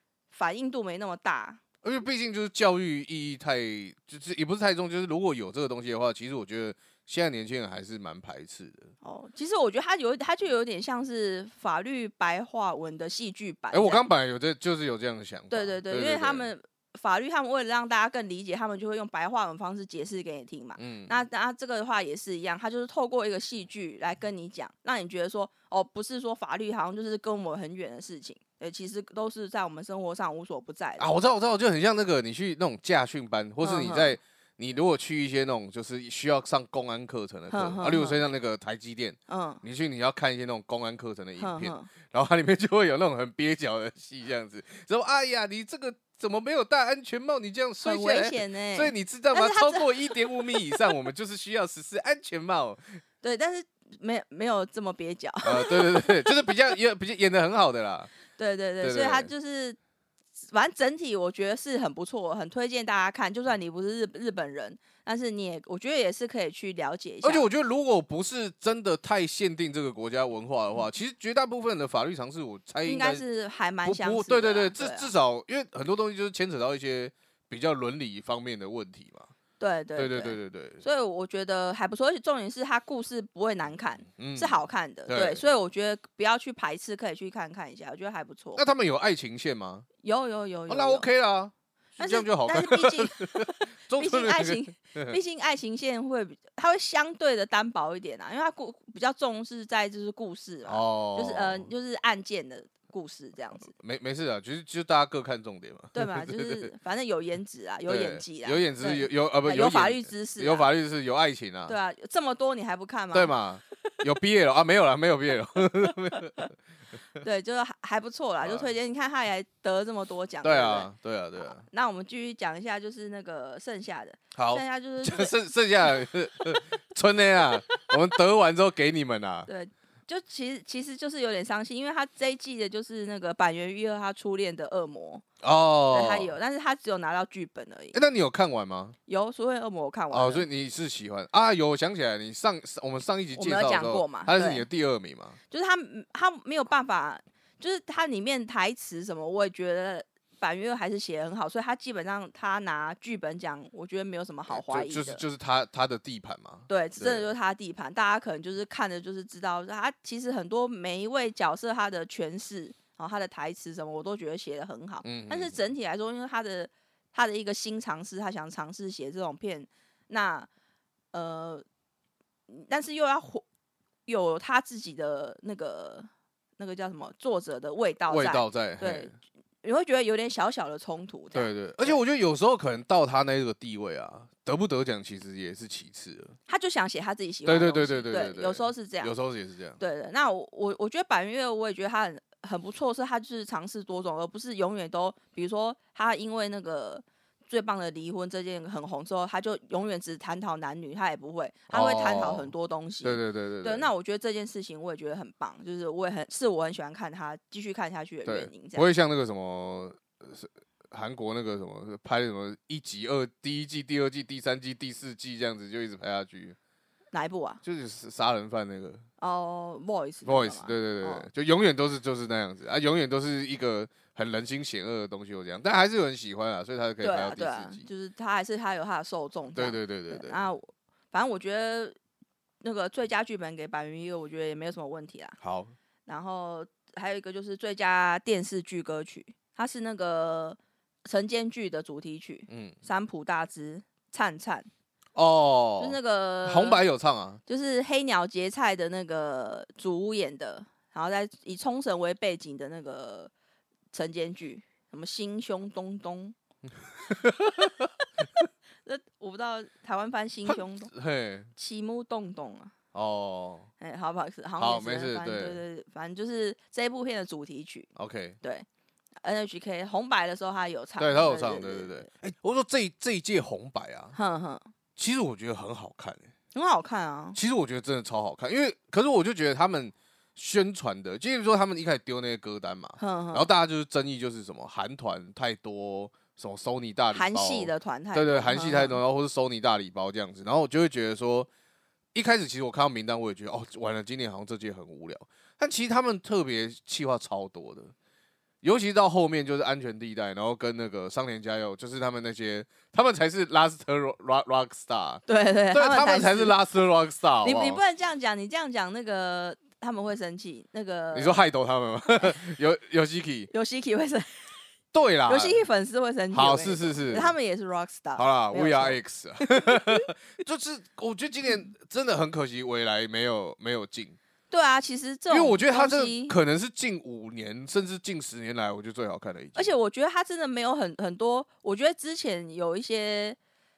反应度没那么大，因为毕竟就是教育意义太，就是也不是太重，就是如果有这个东西的话，其实我觉得现在年轻人还是蛮排斥的。哦，其实我觉得它有，它就有点像是法律白话文的戏剧版哎、这样。我刚本来有这就是有这样的想法，啊对对对，因为他们法律，他们为了让大家更理解，他们就会用白话文方式解释给你听嘛。嗯，那那这个的话也是一样，他就是透过一个戏剧来跟你讲，让你觉得说，哦，不是说法律好像就是跟我们很远的事情，呃，其实都是在我们生活上无所不在的。啊，我知道我知道，就很像那个你去那种驾训班，或是嗯你哼在。你如果去一些那种就是需要上公安课程的课，哼啊，哼例如说哼像那个台积电，嗯，你去你要看一些那种公安课程的影哼片，哼，然后它里面就会有那种很蹩脚的戏，这样子。然后哎呀，你这个怎么没有戴安全帽？你这样摔很下危来。险欸呢、所以你知道哎但吗？是它超这过一点五米以上，我们就是需要实施安全帽。 对，但是没没有这么蹩脚。啊，对对对，就是比较演比较演的很好的 啦。对对对，对所以它对就是，反正整体我觉得是很不错，很推荐大家看。就算你不是日日本人，但是你也我觉得也是可以去了解一下。而且我觉得，如果不是真的太限定这个国家文化的话，其实绝大部分的法律常识，我猜嗯应该该是还蛮不相不似的对啦。对对，至对啊至少因为很多东西就是牵扯到一些比较伦理方面的问题嘛。对对对对对对对，所以我觉得还不错，而且重点是它故事不会难看，嗯是。好看的。对对，所以我觉得不要去排斥，可以去看看一下，我觉得还不错那。他们有爱情线吗？有有有哦有，那有 OK 啦，但这样是就好但看。是毕竟 中毕村竟的爱那个 情，毕竟爱情线会比，它会相对的单薄一点啊，因为它故比较重视在就是故事嘛，哦，就是呃就是案件的故事这样子，没没事啊，就是就大家各看重点嘛。对 嘛？就是反正有颜值啊，有对演技啊，有演值，对有有呃不呃有法演律知识啊，有法律是有爱情啊，对啊，这么多你还不看吗？对嘛？有 BL 啊？没有了，没有 BL。 对，就是还还不错啦，就啊推荐。你看他也得这么多奖，对不啊，对啊，对好啊。那我们继续讲一下，就是那个剩下的，好剩，下就是就最剩剩下的春 A 啊，我们得完之后给你们啊啦。对，就其实其实就是有点伤心，因为他这一季的就是那个板垣裕二他初恋的恶魔，哦对，他有，但是他只有拿到剧本而已诶。那你有看完吗？有所谓恶魔我看完了，哦，所以你是喜欢啊？有，我想起来，你上我们上一集我介们有绍的讲时候过嘛他是对你的第二名嘛？就是他他没有办法，就是他里面台词什么，我也觉得。板垣裕二还是写得很好，所以他基本上他拿剧本奖，我觉得没有什么好怀疑的。就就是就是他他的地盘嘛。对，真的对就是他的地盘，大家可能就是看着就是知道，他其实很多每一位角色他的诠释，然后他的台词什么，我都觉得写的很好。嗯但是嗯整体来说，因为他的他的一个新尝试，他想尝试写这种片，那呃，但是又要活有他自己的那个那个叫什么作者的味道味在，道在。对嘿你会觉得有点小小的冲突。这样对对，而且我觉得有时候可能到他那个地位啊，得不得奖其实也是其次了，他就想写他自己喜对欢对的对东西。对对对对有时候是这样有。时候也是这样。对的，那我我我觉得板月，我也觉得他很很不错，是他就是尝试多种，而不是永远都，比如说他因为那个最棒的离婚这件很红之后，他就永远只探讨男女，他也不会，他会探讨哦很多东西。对对对对对那我觉得这件事情我也觉得很棒，就是我也很是我很喜欢看他继续看下去的原因。对，不这样会像那个什么呃是韩国那个什么拍什么一集二第一季第二季第三季第四季这样子就一直拍下去，哪一部啊？就是杀人犯那个哦、v o i c e Voice，对对对哦对，就永远都是就是那样子啊，永远都是一个很人心险恶的东西，我这样，但还是有人喜欢啊，所以他可以对拍啊到对啊第四，季。就是他还是他有他的受众这对样。啊对对对对，那我反正我觉得那个最佳剧本给白云一个，我觉得也没有什么问题啦。好，然后还有一个就是最佳电视剧歌曲，它是那个晨间剧的主题曲，嗯，三浦大知《灿灿》，哦，就是那个红白有唱啊，就是黑鸟结菜的那个主演的，然后再以冲绳为背景的那个晨间剧，什么心胸东 东。那我不知道台湾翻心胸东嘿，奇木洞洞啊，哦哎、好不好意思，好好像也没只能事翻对对对对，反正就是这一部片的主题曲。 ，OK，对，NHK 红白的时候他有唱，对他有唱，对对对对，，哎、我说这一这一届红白啊，哼哼，其实我觉得很好看、欸，很好看啊，其实我觉得真的超好看，因为可是我就觉得他们宣传的，就是说他们一开始丢那些歌单嘛，哼然后哼，大家就是争议就是什么韩团太多，什么 Sony 大礼包，韩系的团太对对，多嗯韩系太多，，然后或是 Sony 大礼包这样子，然后我就会觉得说，一开始其实我看到名单，我也觉得哦，完了，今年好像这届很无聊。但其实他们特别计划超多的，尤其到后面就是安全地带，然后跟那个商联加油，就是他们那些，他们才是 Last Rock Rock Star，对对，对，他们们才是啊是 Last Rock Star 好你好你不能这样讲，你这样讲那个他们会生气，那个你说害斗他们吗？ 有有 s k 游戏 k 会生，对啦，游戏 k 粉丝会生气，啊好我跟你是是是，欸他们也是 rock star，好啦没，We 有 are 错 X，就是我觉得今年真的很可惜，未来没有没有进，对啊，其实这因种为我觉得他东这西可能是近五年甚至近十年来我觉得最好看的一集，而且我觉得他真的没有很很多，我觉得之前有一些